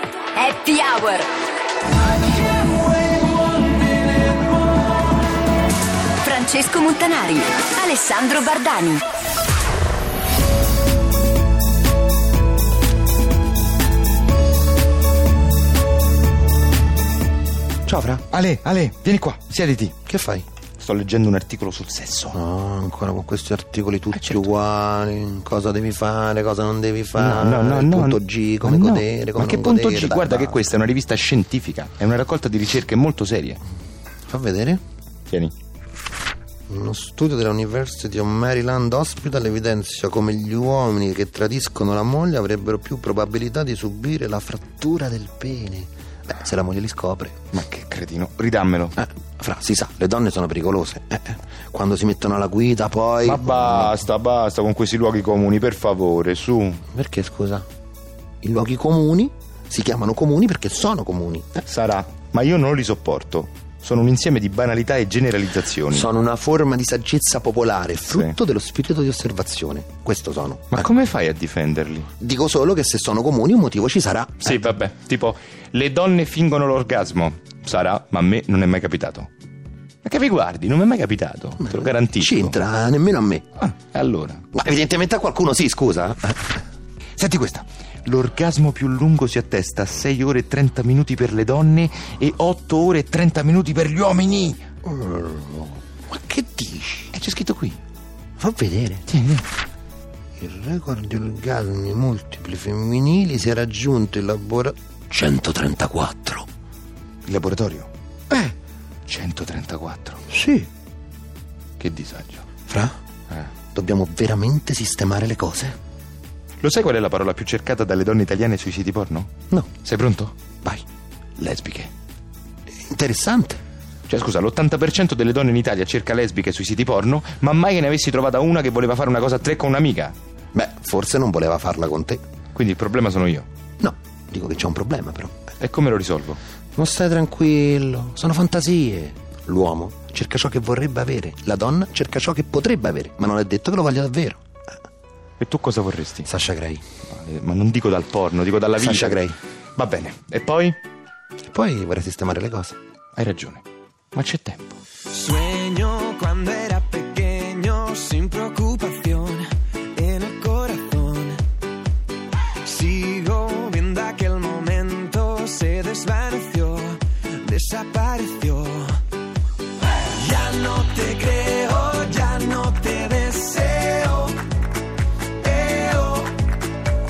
Happy Hour Francesco Montanari Alessandro Bardani Ciao Fra. Ale, Ale, vieni qua, siediti. Che fai? Sto leggendo un articolo sul sesso. Ah, ancora con questi articoli tutti uguali. Cosa devi fare, cosa non devi fare. Ah, certo. no, no, Ah, il no, punto no. G, come Ma no. godere, come Ma che non punto godere, G? dai, Guarda dai. che questa è una rivista scientifica, è una raccolta di ricerche molto serie. Fa vedere. Tieni. Uno studio della University of Maryland Hospital evidenzia come gli uomini che tradiscono la moglie avrebbero più probabilità di subire la frattura del pene. Beh, se la moglie li scopre. Ma che cretino, ridammelo. Eh, fra, si sa, le donne sono pericolose. Eh, eh, quando si mettono alla guida poi... Ma basta, basta con questi luoghi comuni, per favore, su. Perché scusa? I luoghi comuni si chiamano comuni perché sono comuni. Eh? Sarà, ma io non li sopporto. Sono un insieme di banalità e generalizzazioni. Sono una forma di saggezza popolare, frutto dello spirito di osservazione. Questo sono. Ma come fai a difenderli? Dico solo che se sono comuni un motivo ci sarà. Eh, Sì, vabbè, tipo le donne fingono l'orgasmo. Sarà, ma a me non è mai capitato. Ma che vi guardi? Non mi è mai capitato, te lo garantisco. C'entra nemmeno a me. Ah, e allora. Ma evidentemente a qualcuno sì, scusa. Eh? Senti questa. L'orgasmo più lungo si attesta a 6 ore e 30 minuti per le donne e 8 ore e 30 minuti per gli uomini. Ma che dici? E c'è scritto qui. Fa vedere. Il record di orgasmi multipli femminili si è raggiunto in laboratorio. 134. Il laboratorio. Eh, 134. sì. Che disagio. Fra, Eh. dobbiamo veramente sistemare le cose? Lo sai qual è la parola più cercata dalle donne italiane sui siti porno? No. Sei pronto? Vai. Lesbiche. Interessante. Cioè, scusa, l'80% delle donne in Italia cerca lesbiche sui siti porno, ma mai che ne avessi trovata una che voleva fare una cosa a tre con un'amica. Beh, forse non voleva farla con te. Quindi il problema sono io. No, dico che c'è un problema però. E come lo risolvo? Ma stai tranquillo, sono fantasie. L'uomo cerca ciò che vorrebbe avere, la donna cerca ciò che potrebbe avere, ma non è detto che lo voglia davvero. E tu cosa vorresti? Sasha Gray. Eh, Ma non dico dal porno, dico dalla vita. Sasha Grey. Va bene. E poi? Poi vorrei sistemare le cose. Hai ragione. Ma c'è tempo. Sueño cuando era pequeño sin preocupación en el corazón. Sigo viendo aquel momento, se desvaneció, desapareció. Ya no te creo, ya no te deseo. eh, oh.